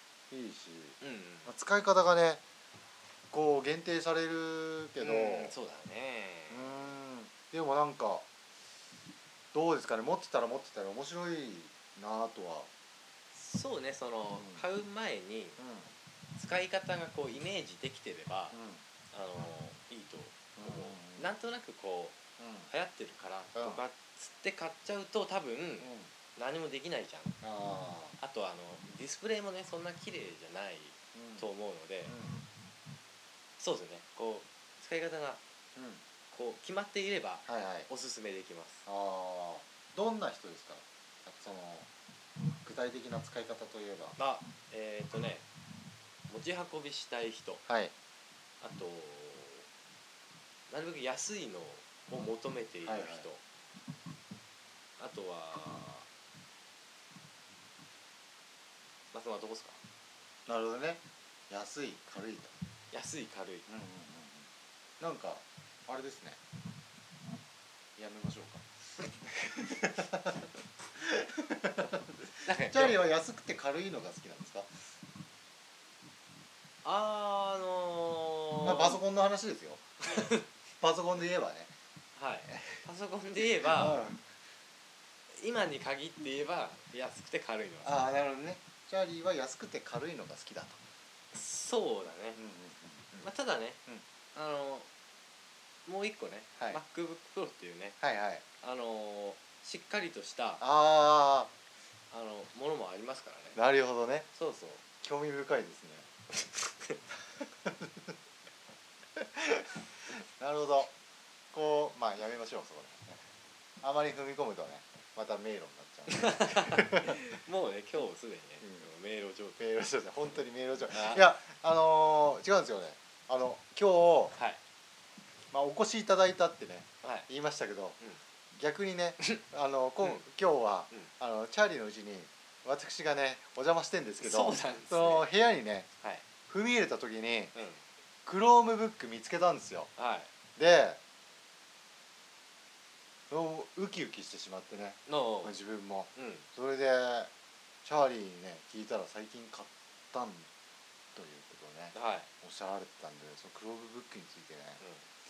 いいし、んうんうんまあ使い方がねこう限定されるけどううんんそうだねでもなんかどうですかね持ってたら持ってたら面白いなとは、そうねその、うん買う前にうん使い方がこうイメージできてれば、うんあのいいと思う、うんなんとなくこう流行ってるからとかっつって買っちゃうと多分うんうん何もできないじゃんあああとあのディスプレイもねそんな綺麗じゃないと思うので、そうですねこう使い方がうんうんこう決まっていればはいはいおすすめできますああどんな人ですかその具体的な使い方といえばまあえっ、とね持ち運びしたい人はいあとなるべく安いのを求めている人、はいはいあとは松はどこですかなるほどね安い軽いと安い軽いうんうんうんうんなんかあれですねやめましょうかなんかチャーリーは安くて軽いのが好きなんですか、あーあのーまあ、パソコンの話 ですよパソコンで言えばねはいパソコンで言えば今に限って言えば安くて軽いのがああなるほどねチャーリーは安くて軽いのが好きだと、そうだね、まあ、ただね、うんあのもう一個ね、はい MacBookPro っていうねはいはいあのしっかりとしたああのものもありますからあねなるほどねそうそう興味深いですね なるほどこうまあやめましょうそこであまり踏み込むとねまた迷路になっちゃうもうね今日すでにね、迷路状態迷路状態本当に迷路状態あいやあのー違うんですよねあの今日、はいまあ、お越しいただいたってねはい言いましたけど、ん逆に ねあのこんうん今日は、うんあのチャーリーのうちに私がねお邪魔してんですけどそうなんですねその部屋にねはい踏み入れた時にうクロームブック見つけたんですよんはいでおウキウキしてしまってねの自分もうんそれでチャーリーにね聞いたら最近買ったんということをねはい、おっしゃられてたんでそのクロームブックについてね